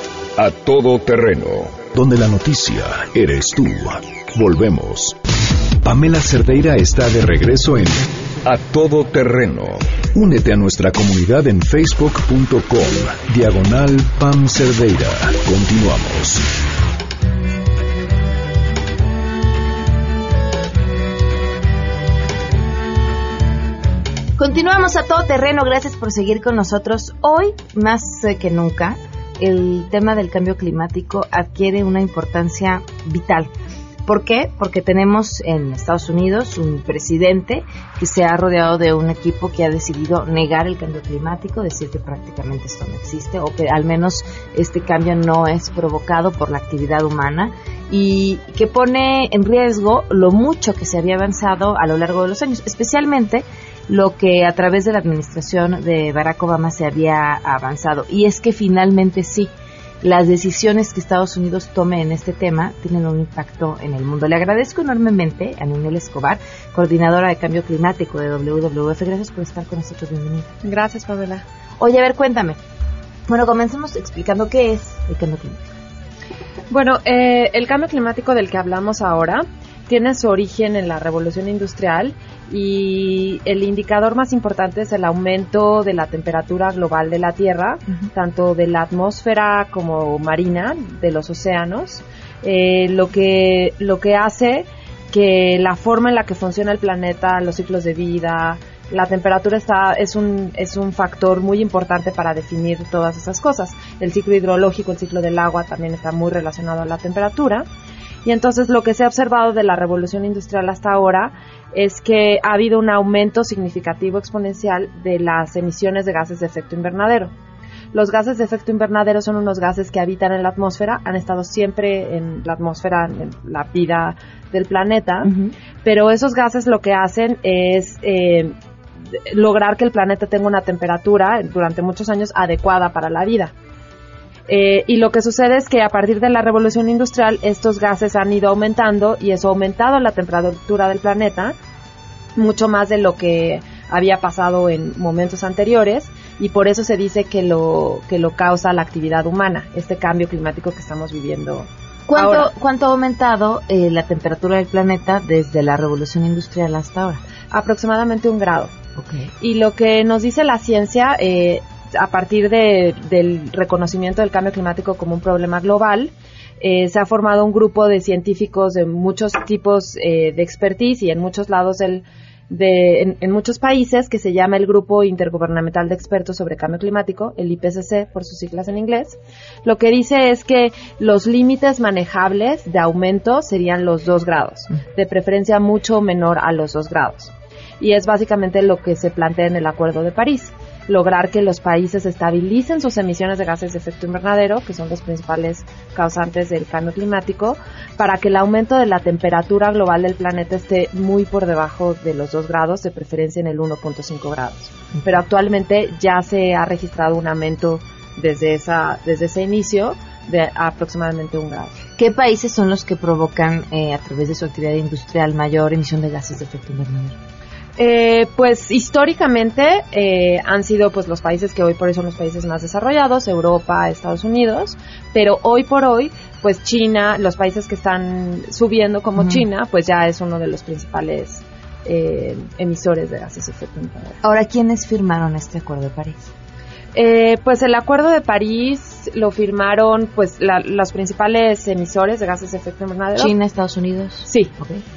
A todo terreno. Donde la noticia eres tú. Volvemos. Pamela Cerdeira está de regreso en A todo terreno. Únete a nuestra comunidad en facebook.com. Diagonal Pam Cerdeira. Continuamos. Continuamos a todo terreno, gracias por seguir con nosotros. Hoy, más eh, que nunca, el tema del cambio climático adquiere una importancia vital. ¿Por qué? Porque tenemos en Estados Unidos un presidente que se ha rodeado de un equipo que ha decidido negar el cambio climático, decir que prácticamente esto no existe o que al menos este cambio no es provocado por la actividad humana y que pone en riesgo lo mucho que se había avanzado a lo largo de los años, especialmente lo que a través de la administración de Barack Obama se había avanzado. Y es que finalmente sí, las decisiones que Estados Unidos tome en este tema tienen un impacto en el mundo. Le agradezco enormemente a Ninel Escobar, coordinadora de cambio climático de WWF. Gracias por estar con nosotros. Bienvenida. Gracias, Pamela. Oye, a ver, cuéntame. Bueno, comencemos explicando qué es el cambio climático. Bueno, eh, el cambio climático del que hablamos ahora tiene su origen en la revolución industrial y el indicador más importante es el aumento de la temperatura global de la Tierra, tanto de la atmósfera como marina, de los océanos, eh, lo, que, lo que hace que la forma en la que funciona el planeta, los ciclos de vida, la temperatura está, es, un, es un factor muy importante para definir todas esas cosas. El ciclo hidrológico, el ciclo del agua también está muy relacionado a la temperatura. Y entonces lo que se ha observado de la revolución industrial hasta ahora es que ha habido un aumento significativo exponencial de las emisiones de gases de efecto invernadero. Los gases de efecto invernadero son unos gases que habitan en la atmósfera, han estado siempre en la atmósfera, en la vida del planeta, pero esos gases lo que hacen es eh, lograr que el planeta tenga una temperatura durante muchos años adecuada para la vida. Eh, y lo que sucede es que a partir de la revolución industrial estos gases han ido aumentando y eso ha aumentado la temperatura del planeta mucho más de lo que había pasado en momentos anteriores y por eso se dice que lo que lo causa la actividad humana, este cambio climático que estamos viviendo. ¿Cuánto, ahora. ¿cuánto ha aumentado eh, la temperatura del planeta desde la revolución industrial hasta ahora? Aproximadamente un grado. Okay. Y lo que nos dice la ciencia, eh, a partir de, del reconocimiento del cambio climático como un problema global, eh, se ha formado un grupo de científicos de muchos tipos eh, de expertise y en muchos lados del, de, en, en, muchos países que se llama el Grupo Intergubernamental de Expertos sobre Cambio Climático, el IPCC por sus siglas en inglés. Lo que dice es que los límites manejables de aumento serían los dos grados, de preferencia mucho menor a los dos grados. Y es básicamente lo que se plantea en el Acuerdo de París lograr que los países estabilicen sus emisiones de gases de efecto invernadero, que son los principales causantes del cambio climático, para que el aumento de la temperatura global del planeta esté muy por debajo de los 2 grados, de preferencia en el 1.5 grados. Pero actualmente ya se ha registrado un aumento desde, esa, desde ese inicio de aproximadamente un grado. ¿Qué países son los que provocan eh, a través de su actividad industrial mayor emisión de gases de efecto invernadero? Eh, pues históricamente eh, han sido pues los países que hoy por hoy son los países más desarrollados, Europa, Estados Unidos, pero hoy por hoy pues China, los países que están subiendo como uh -huh. China, pues ya es uno de los principales eh, emisores de gases de efecto invernadero. Ahora, ¿quiénes firmaron este Acuerdo de París? Eh, pues el Acuerdo de París lo firmaron pues la, los principales emisores de gases de efecto invernadero. China, Estados Unidos. Sí. Okay.